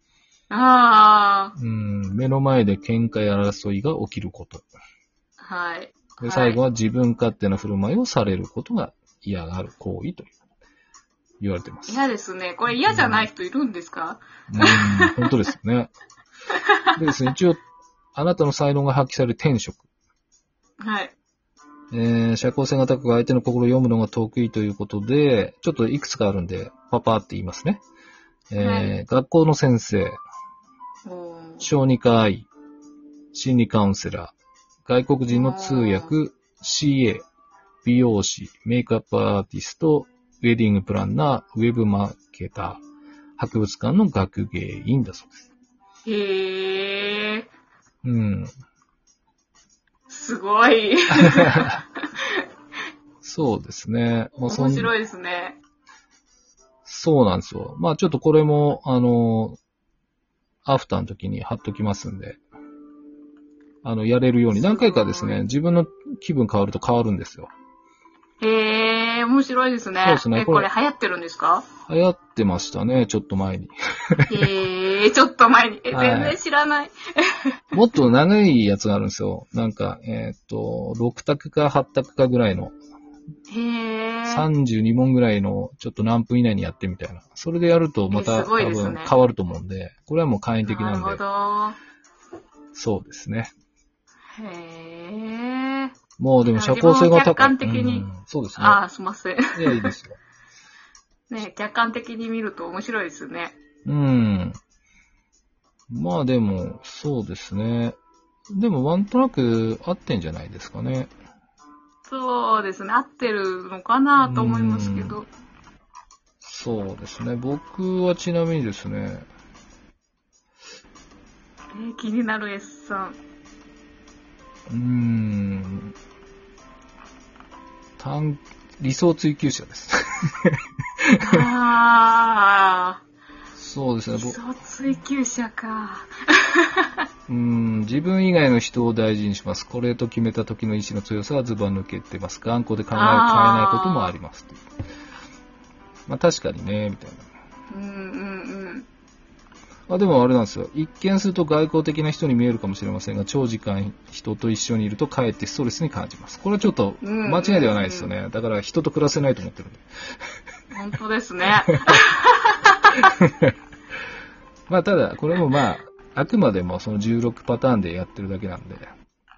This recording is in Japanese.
あうん、目の前で喧嘩や争いが起きること。あ、はい。で、はい最後は自分勝手な振る舞いをされることが嫌がる行為という言われてます。嫌ですね。これ嫌じゃない人いるんですか、うん、本当ですね。でですね、一応、あなたの才能が発揮される転職。はい。えー社交性が高く相手の心を読むのが得意ということで、ちょっといくつかあるんで、パパって言いますね。えーは学校の先生、おー小児科医、心理カウンセラー、外国人の通訳、CA、美容師、メイクアップアーティスト、ウェディングプランナー、ウェブマーケター、博物館の学芸員だそうです。へえー。うん。すごい。そうですね。まあそん面白いですね。そうなんですよ。まあちょっとこれも、あの、アフターの時に貼っときますんで、あの、やれるように、何回かですすごね、い自分の気分変わると変わるんですよ。へえー、面白いですね。そうですねえ、ここれれ流行ってるんですか流行ってましたね、ちょっと前に。へえー、ちょっと前に。え、はい全然知らない。もっと長いやつがあるんですよ。なんか、えーっと、6択か8択かぐらいの、へえー。 32問ぐらいの、ちょっと何分以内にやってみたいな。それでやるとまた、えすごい多ですね分変わると思うんで、これはもう簡易的ななるんほで、ど。そうですね。へえ。もうでもあ社交性が高い。自分を客観的にうんそうですね。ああ、すいません。 いや、いいですよ。ね、客観的に見ると面白いですね。うん。まあでも、そうですね。でも、ワントラック合ってんじゃないですかね。そうですね。合ってるのかなと思いますけど。そうですね。僕はちなみにですね、えー気になる S さ ん。うーん、単、理想追求者です。 ああ、そうですね。理ぼ想追求者か。うん、自分以外の人を大事にします。これと決めた時の意志の強さはズバ抜けてます。頑固で考えを変えないこともあります。まあ確かにね、みたいな。うんうんまあでもあれなんですよ。一見すると外交的な人に見えるかもしれませんが、長時間人と一緒にいるとかえってストレスに感じます。これはちょっとうん間違いではないですよね。だから人と暮らせないと思ってるんで。うん。本当で すね。まあただ、これもまあ、あくまでもその16パターンでやってるだけなんで、